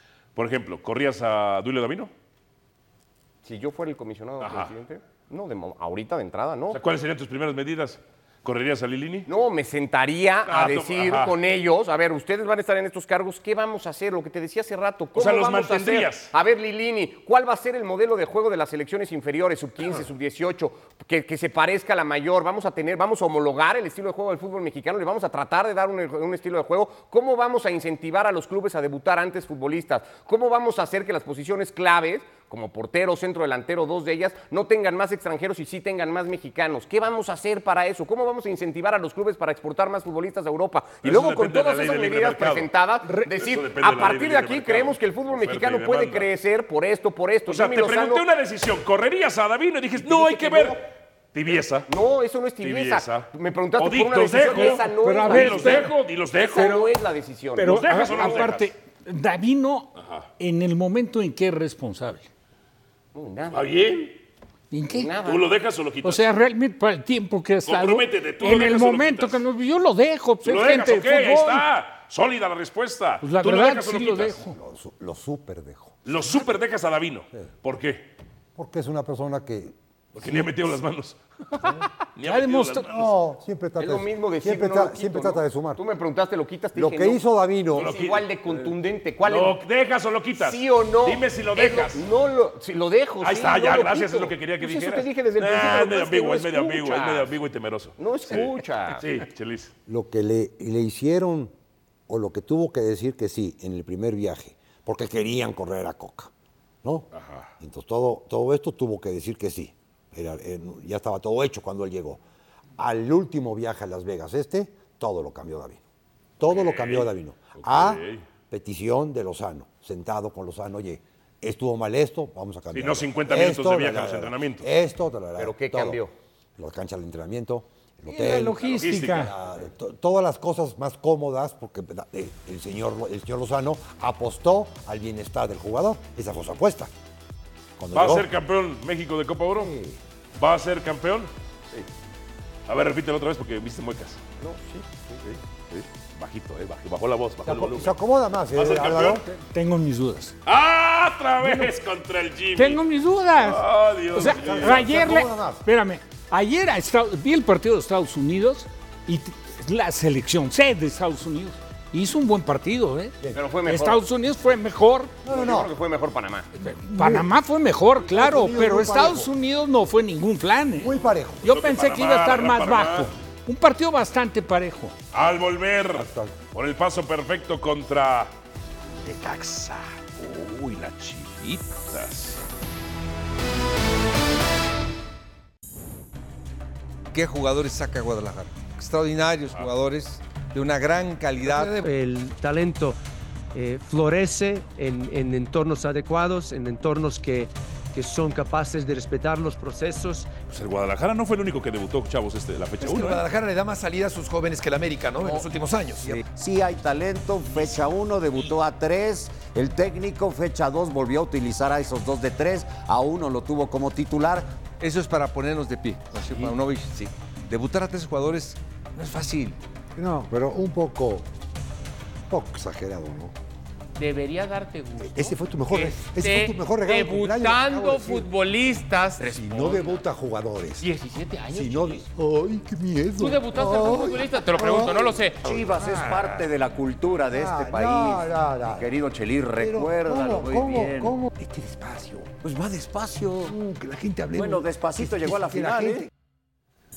por ejemplo, ¿corrías a Duilio Davino? Si yo fuera el comisionado Ajá. presidente, no, de mo- ahorita de entrada, no. O sea, ¿Cuáles serían tus primeras medidas? ¿Correrías a Lilini? No, me sentaría Ah, a no, decir ajá. con ellos, a ver, ustedes van a estar en estos cargos, ¿qué vamos a hacer? Lo que te decía hace rato, ¿cómo sea, los vamos mantendrías. a hacer? A ver, Lilini, ¿cuál va a ser el modelo de juego de las selecciones inferiores, sub 15, sub 18, que, que se parezca a la mayor? Vamos a tener, vamos a homologar el estilo de juego del fútbol mexicano, le vamos a tratar de dar un, un estilo de juego. ¿Cómo vamos a incentivar a los clubes a debutar antes futbolistas? ¿Cómo vamos a hacer que las posiciones claves como portero, centro delantero, dos de ellas, no tengan más extranjeros y sí tengan más mexicanos. ¿Qué vamos a hacer para eso? ¿Cómo vamos a incentivar a los clubes para exportar más futbolistas a Europa? y Pero luego eso con depende de la todas ley esas del libre medidas mercado. presentadas, Re- Eso decir, depende de a la ley partir del de libre aquí mercado. creemos que el fútbol Oferta y mexicano puede demanda. crecer por esto, por esto. O sea, Jimmy te Lozano- pregunté una decisión. ¿Correrías a Davino? Y dijiste, no, hay que ver. Tibieza. No, eso no es tibieza. Tibieza. Me preguntaste O por una dictos decisión. dejo. Esa no Pero es la a ver, Y los decisión. dejo, y los dejo. Esa no es la decisión. Pero ¿Los dejas a- o no los aparte, Davino, en el momento en que es responsable. No, ¿Está nada, bien? ¿En qué? nada. ¿Tú lo dejas o lo quitas? O sea, realmente para el tiempo que ha estado. Comprométete, tú lo En el dejas o lo momento que quitas. no- yo lo dejo, pues, ¿Tú lo es dejas? gente Ok, de ahí fútbol. está. Sólida la respuesta. Pues la ¿Tú verdad lo dejas o lo sí lo quitas? dejo. Lo, su- lo super dejo. Lo super dejas a Davino. ¿Por qué? Porque es una persona que. Porque ni ha metido las manos. Ni Ha metido las demostrado- manos. No, siempre trata, Es lo de- mismo decir siempre no tra- lo quito, siempre ¿no? trata de sumar. Tú me preguntaste, lo quitas, te Lo dije, que no. hizo Davino. No lo es quito. igual de contundente. ¿Cuál es? ¿Lo dejas o lo quitas? ¿Sí o no? Dime si lo Es lo- dejas. no lo, si lo dejo. sí, Ahí está, no ya, lo gracias, quito. es lo que quería que Pues dijeras. Eso te dije desde el Nah, principio. es lo que medio pasa que ambiguo, es medio no ambiguo, es escuchas. Ah, medio ambiguo y temeroso. No escucha. Sí, Chelis. lo que le, le hicieron o lo que tuvo que decir que sí en el primer viaje, porque querían correr a Coca, ¿no? Entonces todo, todo esto tuvo que decir que sí. Era- eh, no, ya estaba todo hecho cuando él llegó. Al último viaje a Las Vegas, este, todo lo cambió Davino. Todo lo cambió Davino. Ah, A petición de Lozano, sentado con Lozano, oye, estuvo mal esto, vamos a cambiar. no 50 minutos de viaje a los entrenamientos. Esto, la, la, la, ¿Pero qué todo. cambió? La cancha de entrenamiento, el Y La hotel, logística. Ah, to- todas las cosas más cómodas, porque da- eh, el señor, Lo- el señor Lozano apostó al bienestar del jugador. Esa fue su apuesta. Cuando ¿Va a llegó, ser campeón México de Copa Oro? ¿Va a ser campeón? A ver, repítelo otra vez porque viste muecas. No, sí, sí, sí. Bajito, eh, bajó, bajó la voz, se, bajó el aco- volumen. se acomoda más, ¿Va a eh, ser Álvaro. campeón? Tengo mis dudas. ¡Ah, otra vez contra el Jimmy! Tengo mis dudas. ¡Ah, Dios O sea, mío! ayer, le- acomoda más. espérame, ayer a Estados- vi el partido de Estados Unidos y t- la selección C de Estados Unidos hizo un buen partido, ¿eh? Pero fue mejor. Estados Unidos fue mejor, No, no, Yo no. creo que fue mejor Panamá. Panamá fue mejor, claro, Unidos pero muy Estados parejo. Unidos no fue ningún plan. ¿eh? Muy parejo. Creo Yo que pensé que iba a Panamá, estar ganó más Panamá. bajo. Un partido bastante parejo. Al volver, por el paso perfecto contra Necaxa. Uy, las chivitas. qué jugadores saca Guadalajara. Extraordinarios Ah. jugadores de una gran calidad. El talento eh, florece en, en entornos adecuados, en entornos que, que son capaces de respetar los procesos. Pues el Guadalajara no fue el único que debutó, chavos, este, la fecha Es que el 1. Guadalajara le da más salida a sus jóvenes que el América, ¿no? En los últimos años. Sí hay talento, fecha 1 debutó a 3, el técnico fecha 2 volvió a utilizar a esos dos de 3, a uno lo tuvo como titular, Eso es para ponernos de pie. Así, Paunovic, sí. Debutar a tres jugadores no es fácil. No, pero un poco, un poco exagerado, ¿no? debería darte gusto. Ese fue tu mejor que re- ese fue tu esté mejor regalo de cumpleaños, acabo de Debutando decir. futbolistas. Si no debuta jugadores. 17 años. Si no, Chivas. ay, qué miedo. ¿Tú debutaste como Ay. futbolista? Te lo pregunto, no lo sé. Chivas es Ah. parte de la cultura de Ah, este no, país. no, no. Mi querido Chelis, Pero, recuérdalo ¿cómo, muy cómo, bien. ¿Cómo? Este despacio. Pues va despacio. Mm, que la gente hable. Bueno, despacito Que- llegó a la que final, gente- ¿eh?